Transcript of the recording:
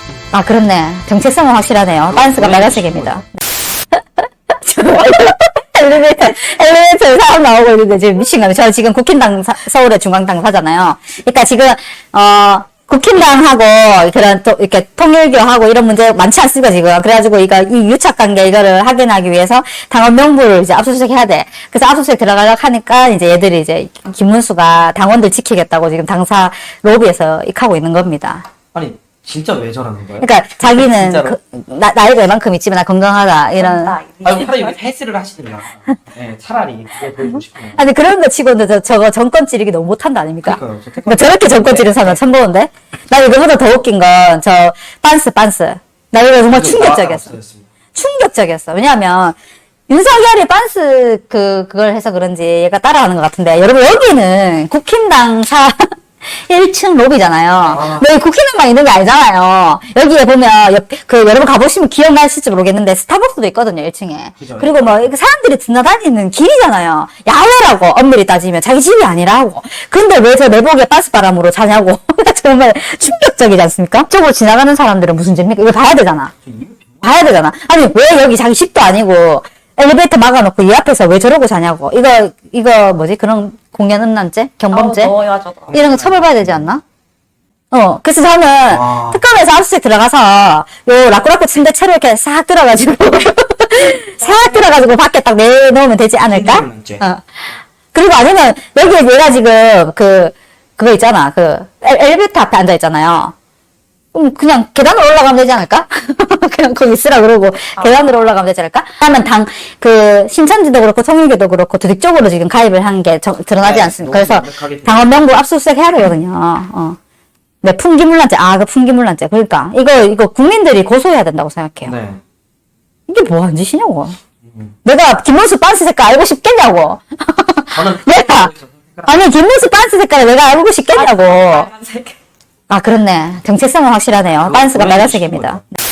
아 그렇네. 정체성은 확실하네요. 반스가 빨간색입니다. 엘리베이터, 엘리베이터에 사람 나오고 있는데 지금 미친 거예요. 저 지금 국힘당 사- 서울의 중앙당 사잖아요. 그러니까 지금 어 국힘당하고 그런 또 이렇게 통일교하고 이런 문제 많지 않습니까 지금. 그래가지고 이거 이 유착 관계 이거를 확인하기 위해서 당원 명부를 이제 압수수색 해야 돼. 그래서 압수수색 들어가려고 하니까 이제 얘들이 이제 김문수가 당원들 지키겠다고 지금 당사 로비에서 익하고 있는 겁니다. 아니 진짜 왜 저러는 거예요? 그러니까 자기는? 그, 나, 나이가 이만큼 있지만 나 건강하다 이런 아니 차라리 왜 헬스를 하시든가. 네, 차라리 그게 보여주고 싶어요. 아니 그런 거 치고는 저, 저거 정권 찌르기 너무 못한다 아닙니까? 그러니까요. 저 그러니까 저렇게 정권 찌르는 사람 처음 보는데 나 이거보다 더 웃긴 건 저 빤스 빤스. 나 이거 정말 충격적이었어. 충격적이었어. 왜냐하면 윤석열이 빤스 그 그걸 해서 그런지 얘가 따라하는 것 같은데 여러분 여기는 국힘당 사 1층 로비잖아요. 아. 여기 국힘당만 있는 게 아니잖아요. 여기에 보면 옆, 그 여러분 가보시면 기억나실지 모르겠는데 스타벅스도 있거든요 1층에. 그죠. 그리고 뭐 이렇게 사람들이 지나다니는 길이잖아요. 야외라고 엄밀히 따지면 자기 집이 아니라고. 근데 왜 저 내복에 빤스바람으로 자냐고. 정말 충격적이지 않습니까? 저거 지나가는 사람들은 무슨 죄입니까? 이거 봐야 되잖아. 봐야 되잖아. 아니 왜 여기 자기 집도 아니고 엘리베이터 막아놓고 이 앞에서 왜 저러고 자냐고. 이거 이거 뭐지 그런 공연 음란죄, 경범죄 어, 넣어야죠. 이런 거 처벌받아야 되지 않나? 어 그래서 저는 와. 특검에서 압수수색 들어가서 요 라꾸라꾸 침대 채로 이렇게 싹 들어가지고 싹 들어가지고 밖에 딱 내놓으면 되지 않을까? 음란죄. 어. 그리고 아니면 여기에 내가 지금 그 그거 있잖아 그 엘- 엘리베이터 앞에 앉아 있잖아요. 그럼 그냥 계단으로 올라가면 되지 않을까? 그냥 거기 있으라 그러고 계단으로 올라가면 되지 않을까? 하면 당 그 신천지도 그렇고 통일교도 그렇고 조직적으로 지금 가입을 한 게 드러나지 네, 않습니까? 그래서. 당원 명부 압수수색 해야 되거든요. 어. 네, 풍기물란죄. 아, 그 풍기물란죄. 그러니까 이거 이거 국민들이 고소해야 된다고 생각해요. 네. 이게 뭐 하는 짓이냐고. 음. 내가 김문수 반스 색깔 알고 싶겠냐고. 저는 내가 아니 김문수 반스 색깔을 내가 알고 싶겠냐고. 아 그렇네. 정체성은 확실하네요. 보여주신 빨간색입니다.